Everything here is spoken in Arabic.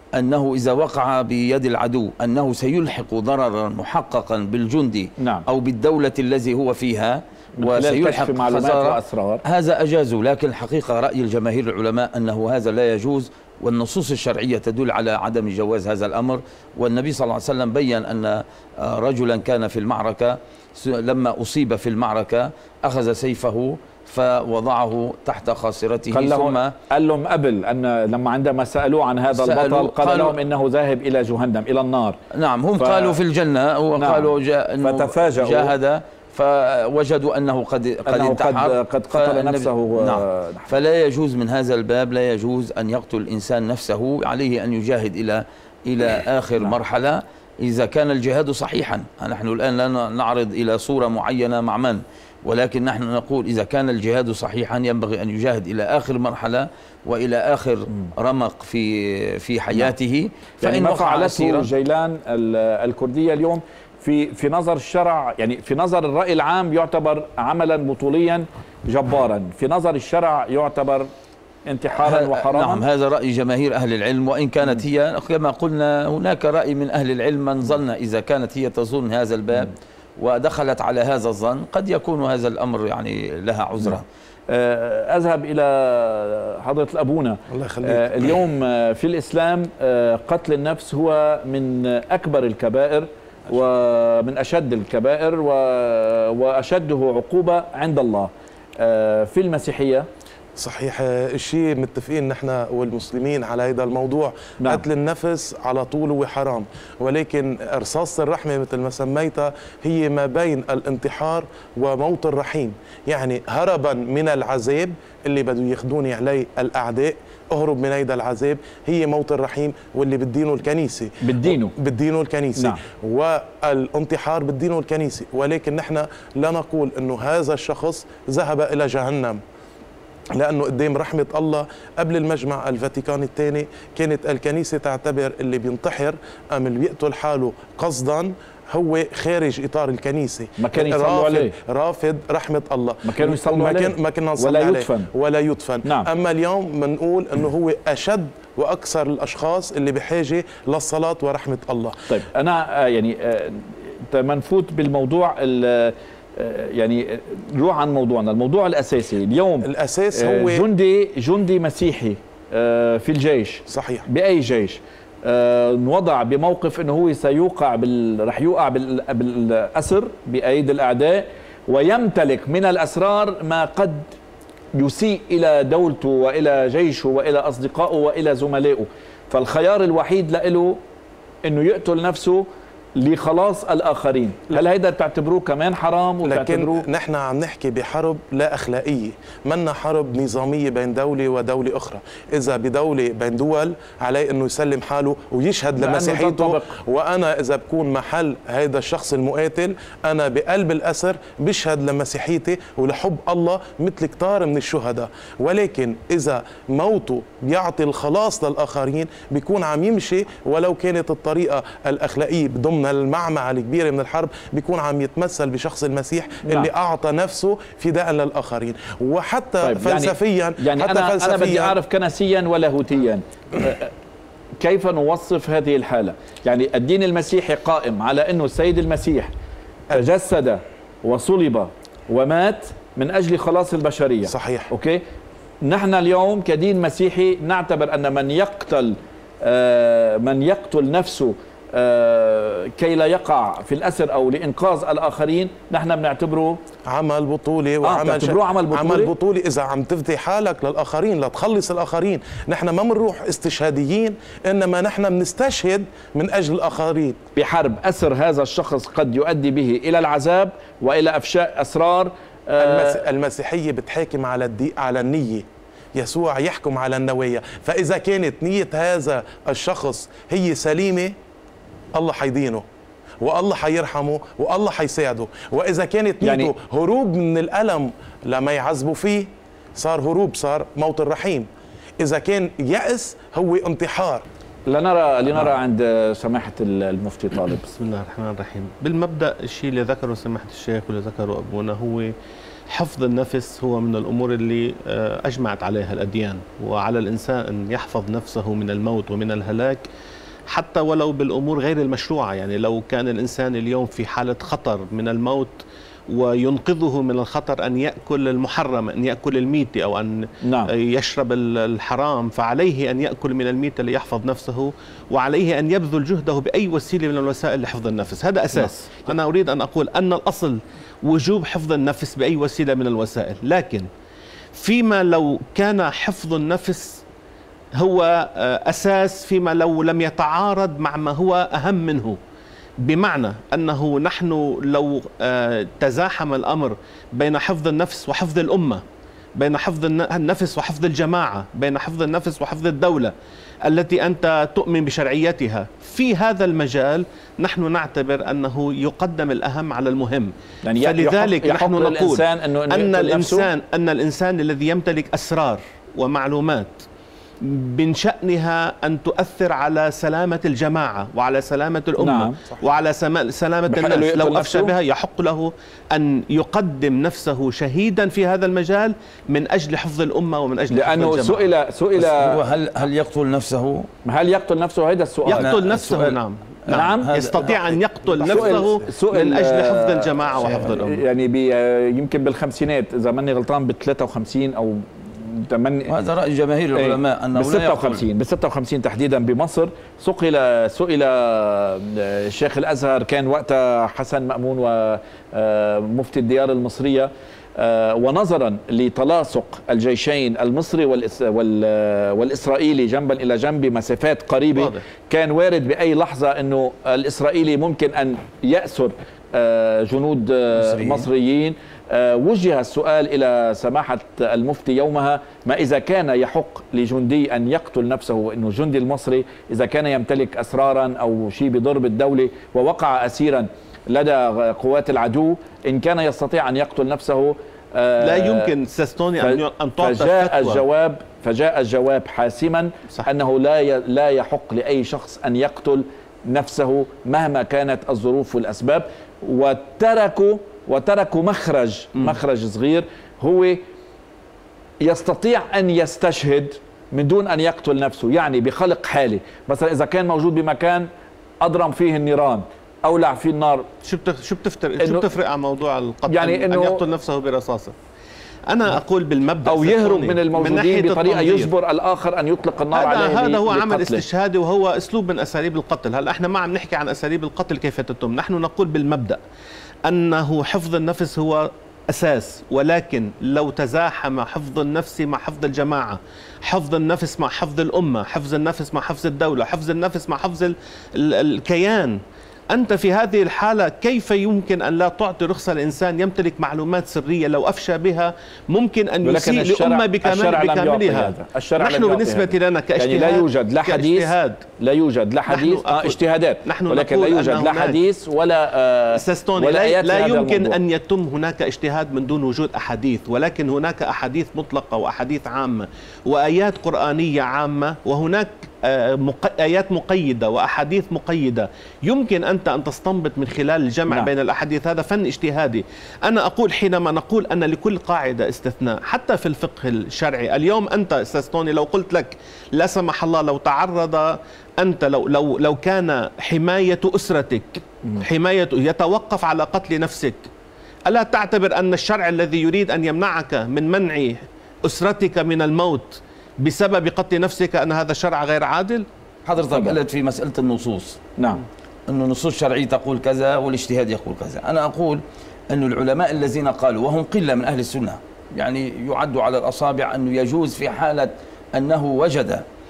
أنه إذا وقع بيد العدو أنه سيلحق ضررا محققا بالجندي نعم. أو بالدولة الذي هو فيها وسيلحق معلومات وأسرار. هذا أجازوا لكن الحقيقة رأي الجماهير العلماء أنه هذا لا يجوز والنصوص الشرعية تدل على عدم جواز هذا الأمر. والنبي صلى الله عليه وسلم بين أن آه، رجلا كان في المعركة لما أصيب في المعركة أخذ سيفه فوضعه تحت خاصرته قال ثم لهم قال لهم قبل أن لما عندما سالوه عن هذا سألوا- البطل قال لهم إنه ذاهب إلى جهنم إلى النار. نعم هم ف- قالوا في الجنة وقالوا جاء أنه فتفاجأوا. جاهد فوجدوا أنه قد قد أنه قد- انتحر. قد قتل فالنبي- نفسه نعم. نعم. فلا يجوز من هذا الباب لا يجوز أن يقتل الإنسان نفسه عليه أن يجاهد إلى إلى آخر نعم. مرحلة. إذا كان الجهاد صحيحا. نحن الآن لا نعرض إلى صورة معينة مع من. ولكن نحن نقول إذا كان الجهاد صحيحا ينبغي أن يجاهد إلى آخر مرحلة وإلى آخر رمق في في حياته. يعني ما وقع فعلته أسيرا جيلان ال- الكردية اليوم في في نظر الشرع يعني في نظر الرأي العام يعتبر عملا بطوليا جبارا. في نظر الشرع يعتبر انتحارا وحراما نعم هذا رأي جماهير أهل العلم وإن كانت هي كما قلنا هناك رأي من أهل العلم من ظن إذا كانت هي تظن هذا الباب ودخلت على هذا الظن قد يكون هذا الأمر يعني لها عذرا. آه، أذهب إلى حضرة الأبونا. الله يخليك. آه، اليوم آه، في الإسلام قتل النفس هو من أكبر الكبائر ومن أشد الكبائر و- وأشده عقوبة عند الله. آه، في المسيحية. صحيح الشيء متفقين نحن والمسلمين على هذا الموضوع. نعم. قتل النفس على طول هو حرام. ولكن رصاصة الرحمة مثل ما سميتها هي ما بين الانتحار وموت الرحيم. يعني هربا من العذاب اللي بده ياخذوني عليه الأعداء. اهرب من هيدا العذاب هي موت الرحيم واللي بدينه الكنيسة بالدينه. بدينه الكنيسة نعم. والانتحار بدينه الكنيسة ولكن نحن لا نقول إنه هذا الشخص ذهب إلى جهنم لأنه قدام رحمة الله قبل المجمع الفاتيكاني الثاني كانت الكنيسة تعتبر اللي بينتحر أم اللي بيقتل حاله قصدا هو خارج إطار الكنيسة ما كانوا يصلوا عليه. رافض رحمة الله ما كانوا يصلوا عليه. كان ما كنا نصلي ولا عليه. يدفن. ولا يدفن نعم. أما اليوم بنقول إنه هو أشد وأكثر الأشخاص اللي بحاجة للصلاة ورحمة الله طيب أنا آه، يعني آه، انت منفوت بالموضوع ال- آه، يعني آه، نروح عن موضوعنا. الموضوع الأساسي اليوم الأساس آه، هو جندي جندي مسيحي آه، في الجيش. صحيح. بأي جيش؟ انوضع بموقف إنه هو سيوقع بال... رح يوقع بال... بالأسر بأيدي الأعداء ويمتلك من الأسرار ما قد يسيء إلى دولته وإلى جيشه وإلى أصدقائه وإلى زملائه. فالخيار الوحيد له إنه يقتل نفسه لخلاص الآخرين. هل هيدا بتعتبروه كمان حرام وبتعتبروه لكن نحن عم نحكي بحرب لا أخلاقية. منا حرب نظامية بين دولة ودولة أخرى. إذا بدولة بين دول عليه إنه يسلم حاله ويشهد لمسيحيته. وأنا إذا بكون محل هذا الشخص المقاتل أنا بقلب الأسر بشهد لمسيحيتي ولحب الله مثل كتار من الشهداء. ولكن إذا موته بيعطي الخلاص للآخرين بيكون عم يمشي ولو كانت الطريقة الأخلاقية ضمن المعمعه الكبيره من الحرب بيكون عم يتمثل بشخص المسيح نعم. اللي أعطى نفسه فداء للآخرين. وحتى طيب فلسفيا يعني حتى أنا أنا بدي فلسفيا أعرف كنسيا ولاهوتيا كيف نوصف هذه الحالة؟ يعني الدين المسيحي قائم على أنه السيد المسيح تجسد وصلب ومات من أجل خلاص البشرية. صحيح. أوكي؟ نحن اليوم كدين مسيحي نعتبر أن من يقتل آه، من يقتل نفسه كي لا يقع في الأسر أو لإنقاذ الآخرين نحن بنعتبره عمل بطولة وعمل بتعتبروه عمل بطولة؟ عمل بطولة إذا عم تفدي حالك للآخرين لتخلص الآخرين نحن ما بنروح استشهاديين إنما نحن بنستشهد من أجل الآخرين. بحرب أسر هذا الشخص قد يؤدي به إلى العذاب وإلى أفشاء أسرار آه، المس... المسيحية بتحاكم على الدي... على النية. يسوع يحكم على النوايا. فإذا كانت نية هذا الشخص هي سليمة الله حيدينه والله حيرحمه والله حيساعده. وإذا كانت يعني- نيته هروب من الألم لما يعذبوا فيه صار هروب صار موت الرحيم. إذا كان يأس هو انتحار. لنرى لنرى عند سماحة المفتي طالب. بسم الله الرحمن الرحيم. بالمبدأ الشيء اللي ذكره سماحة الشيخ واللي ذكره أبونا هو حفظ النفس هو من الأمور اللي آه، أجمعت عليها الأديان. وعلى الإنسان أن يحفظ نفسه من الموت ومن الهلاك حتى ولو بالأمور غير المشروعة. يعني لو كان الإنسان اليوم في حالة خطر من الموت وينقذه من الخطر أن يأكل المحرم أن يأكل الميته أو أن نعم. يشرب ال- الحرام فعليه أن يأكل من الميته ليحفظ نفسه وعليه أن يبذل جهده بأي وسيلة من الوسائل لحفظ النفس. هذا أساس. أنا أريد أن أقول أن الأصل وجوب حفظ النفس بأي وسيلة من الوسائل. لكن فيما لو كان حفظ النفس هو آه، أساس فيما لو لم يتعارض مع ما هو أهم منه. بمعنى أنه نحن لو آه، تزاحم الأمر بين حفظ النفس وحفظ الأمة بين حفظ الن- النفس وحفظ الجماعة بين حفظ النفس وحفظ الدولة التي أنت تؤمن بشرعيتها. في هذا المجال نحن نعتبر أنه يقدم الأهم على المهم. يعني فلذلك يحق نحن نقول للإنسان إنه- إنه أن يقتل نفسه؟ الإنسان أن الإنسان الذي يمتلك أسرار ومعلومات من شأنها أن تؤثر على سلامة الجماعة وعلى سلامة الأمة نعم. وعلى سما- سلامة الناس لو أفشى؟ بها يحق له أن يقدم نفسه شهيدا في هذا المجال من أجل حفظ الأمة ومن أجل حفظ لأنه الجماعة سئل بس هو سئل هل هل يقتل نفسه؟ هل يقتل نفسه هذا السؤال يقتل نفسه السؤال- نعم نعم. نعم يستطيع أن يقتل سئل- نفسه سئل- من أجل حفظ آه، الجماعة وحفظ الأمة يعني بي يمكن بالخمسينات إذا ماني غلطان ب 53 أو 8 وهذا رأي جماهير العلماء أنه بال لا يقتل 56 بال 56 تحديدا بمصر سئل سئل آه، شيخ الأزهر كان وقتها حسن مأمون ومفتي الديار المصرية آه، ونظرا لتلاصق الجيشين المصري والإس وال- والإسرائيلي جنبا إلى جنب بمسافات قريبة. واضح. كان وارد بأي لحظة أنه الإسرائيلي ممكن أن يأسر آه، جنود آه، مصريين. مصريين آه، وجه السؤال إلى سماحة المفتي يومها ما إذا كان يحق لجندي أن يقتل نفسه وانه الجندي المصري إذا كان يمتلك أسرارا أو شيء بضر بالدولة ووقع أسيرا لدى قوات العدو إن كان يستطيع أن يقتل نفسه آه، لا يمكن سيستوني أن أن تعطى فجاء. الجواب فجاء الجواب حاسما صح. أنه لا ي- لا يحق لأي شخص أن يقتل نفسه مهما كانت الظروف والأسباب وتركوا وتركوا مخرج مخرج صغير هو يستطيع أن يستشهد من دون أن يقتل نفسه يعني بخلق حالي مثلا إذا كان موجود بمكان أضرم فيه النيران أولع فيه النار. شو. شو بتفترق إنه- شو بتفرق عن موضوع القتل؟ يعني إنه- أن يقتل نفسه برصاصة. أنا أقول بالمبدأ أو يهرب من الموجودين بطريقة التنظير. يجبر الآخر أن يطلق النار عليه هذا هذا هو عمل. استشهادي وهو أسلوب من أساليب القتل هلا إحنا ما عم نحكي عن أساليب القتل كيف تتم نحن نقول بالمبدأ أنه حفظ النفس هو أساس ولكن لو تزاحم حفظ النفس مع حفظ الجماعة حفظ النفس مع حفظ الأمة حفظ النفس مع حفظ الدولة حفظ النفس مع حفظ ال ال الكيان أنت في هذه الحالة كيف يمكن أن لا تعطي رخصة لإنسان يمتلك معلومات سرية لو أفشى بها ممكن أن يسيء لأمة بكامل بكاملها. الشرع نحن بالنسبة هذا. لنا كاجتهاد يعني لا يوجد لا حديث لا يوجد لا حديث آه اجتهادات نحن ولكن لا يوجد لا حديث ولا آه سيستوني ولا لا, لا يمكن. أن يتم هناك اجتهاد من دون وجود أحاديث ولكن هناك أحاديث مطلقة وأحاديث عامة وآيات قرآنية عامة وهناك. آيات مقيدة وأحاديث مقيدة. يمكن أنت أن تستنبط من خلال الجمع نعم. نعم. بين الأحاديث. هذا فن اجتهادي. أنا أقول حينما نقول أن لكل قاعدة استثناء حتى في الفقه الشرعي. اليوم أنت أستاذ لو قلت لك لا سمح الله لو تعرض أنت لو, لو, لو كان حماية أسرتك حماية يتوقف على قتل نفسك. ألا تعتبر أن الشرع الذي يريد أن يمنعك من منع أسرتك من الموت بسبب قتل نفسك أن هذا شرع غير عادل؟ حضرتك. قلت في مسألة النصوص نعم أن النصوص الشرعية تقول كذا والاجتهاد يقول كذا أنا أقول أن العلماء الذين قالوا وهم قلة من أهل السنة يعني يعد على الأصابع أنه يجوز في حالة أنه وجد